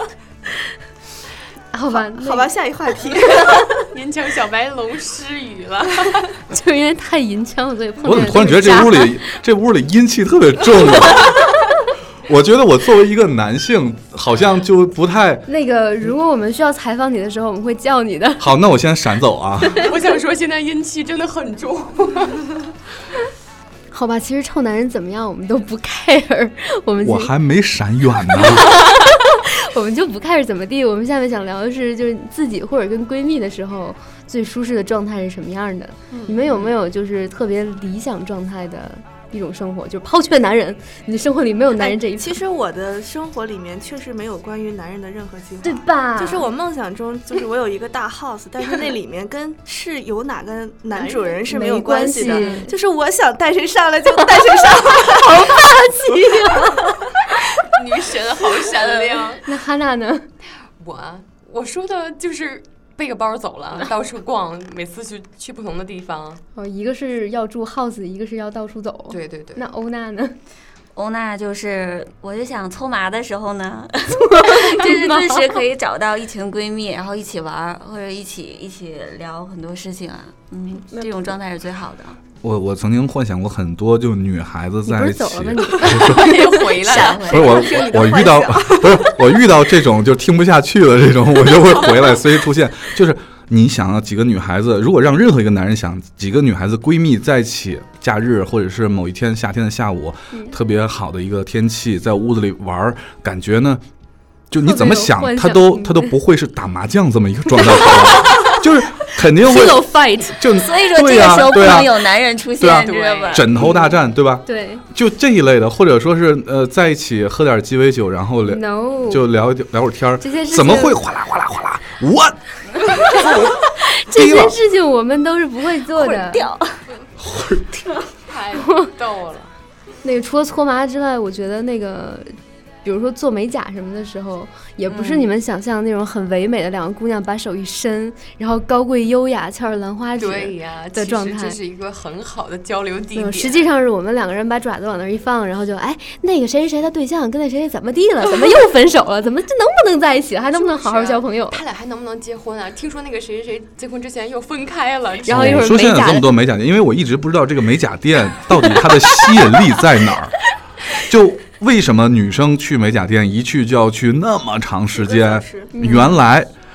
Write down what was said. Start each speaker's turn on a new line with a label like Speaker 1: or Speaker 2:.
Speaker 1: 好吧，那
Speaker 2: 好吧，，下一话题。
Speaker 3: 银枪小白龙失语了。
Speaker 1: 就因为太银枪了，所以碰见
Speaker 4: 我怎么
Speaker 1: 了
Speaker 4: 突然觉得
Speaker 1: 这个
Speaker 4: 这屋
Speaker 1: 渣
Speaker 4: 里这屋里阴气特别重 啊？我觉得我作为一个男性，好像就不太
Speaker 1: 那个，如果我们需要采访你的时候，我们会叫你 的。
Speaker 4: 好。那我先闪走 啊！
Speaker 3: 我想说，现在阴气真的很重。
Speaker 1: 好吧，其实臭男人怎么样，我们都不 care，我们
Speaker 4: 我
Speaker 1: 就
Speaker 4: 还没闪远呢。
Speaker 1: 我们就不 care 怎么地。我们下面想聊的是，就是自己或者跟闺蜜的时候最舒适的状态是什么样的？你们有没有就是特别理想状态的一种生活？就抛却男人，你的生活里没有男人这一
Speaker 2: 哎
Speaker 1: 期，
Speaker 2: 其实我的生活里面确实没有关于男人的任何计划。
Speaker 1: 对吧？
Speaker 2: 就是我梦想中，就是我有一个大 house，但是那里 面跟是有哪个男主人是没有关系的
Speaker 1: 没关系，
Speaker 2: 就是 我想带谁上来就带谁上来。
Speaker 3: 女神好闪亮。
Speaker 1: 那哈娜呢？
Speaker 3: 我啊我说的就是背个包走了，到处逛，每次去去不同的地方。
Speaker 1: 哦，一个是要住 house，一个是要到处走。。
Speaker 3: 对对对，
Speaker 1: 那欧娜呢？
Speaker 5: 欧娜就是，我就想搓麻的时候呢，就是顿时可以找到一群闺蜜，然后一起玩儿，或者一起一起聊很多事情啊。嗯，这种状态是最好的。
Speaker 4: 我我曾经幻想过很多，就女孩子
Speaker 1: 你不
Speaker 4: 在
Speaker 1: 是
Speaker 4: 一起
Speaker 1: 走。了吗？ 你
Speaker 3: 又回来
Speaker 5: 闪
Speaker 3: 了。
Speaker 5: 回
Speaker 4: 不是我我我遇到 不是我遇到这种就听不下去了这种，我就会回来随时出现。就是你想啊，几个女孩子，如果让任何一个男人想几个女孩子闺蜜在一起，假日或者是某一天夏天的下午，
Speaker 5: 嗯
Speaker 4: 特别好的一个天气，在屋子里玩儿，感觉呢，就你怎么想
Speaker 1: 特别，有幻
Speaker 4: 他
Speaker 1: 想
Speaker 4: 都
Speaker 1: 嗯
Speaker 4: 他都不会是打麻将这么一个状态出来，就是肯定会
Speaker 1: fight。
Speaker 4: 就
Speaker 5: 所以说这
Speaker 4: 对
Speaker 5: 个
Speaker 4: 呀
Speaker 5: 时候不
Speaker 4: 对呀
Speaker 5: 能有男人出
Speaker 4: 对啊
Speaker 5: 现，知道吧？
Speaker 4: 枕头大战，对吧？
Speaker 1: 对
Speaker 4: 就这一类的，或者说是呃，在一起喝点鸡尾酒，然后聊。
Speaker 1: ，no，
Speaker 4: 就聊一聊会儿天儿，
Speaker 1: 这些事情
Speaker 4: 怎么会哗啦哗啦哗啦？我
Speaker 1: 这
Speaker 4: 低了
Speaker 1: 些事情我们都是不会做的。
Speaker 5: 掉，
Speaker 3: 太 逗了。
Speaker 1: 那个除了搓麻之外，我觉得那个，比如说做美甲什么的时候，也不
Speaker 3: 嗯
Speaker 1: 是你们想象的那种很唯美的两个姑娘把手一伸，然后高贵优雅翘着兰花指。
Speaker 3: 对呀，
Speaker 1: 的
Speaker 3: 其
Speaker 1: 状
Speaker 3: 实
Speaker 1: 态
Speaker 3: 这是一个很好的交流地
Speaker 1: 嗯
Speaker 3: 点。
Speaker 1: 实际上是我们两个人把爪子往那儿一放，然后就哎，那个谁谁谁的对象跟那谁谁怎么 地了，怎么又分手了，怎么这能不能在一起啊了，还能不能好好交朋友？
Speaker 3: 他俩还能不能结婚啊？听说那个谁谁谁结婚之前又分开了，
Speaker 1: 然后一会
Speaker 4: 我
Speaker 1: 儿
Speaker 4: 哦说
Speaker 1: 美
Speaker 4: 现在有
Speaker 1: 甲
Speaker 4: 这么
Speaker 1: 的
Speaker 4: 多美甲店，因为我一直不知道这个美甲 店到底它的吸引力在哪儿。就为什么女生去美甲店一去就要去那么长时间？
Speaker 1: 嗯
Speaker 4: 原来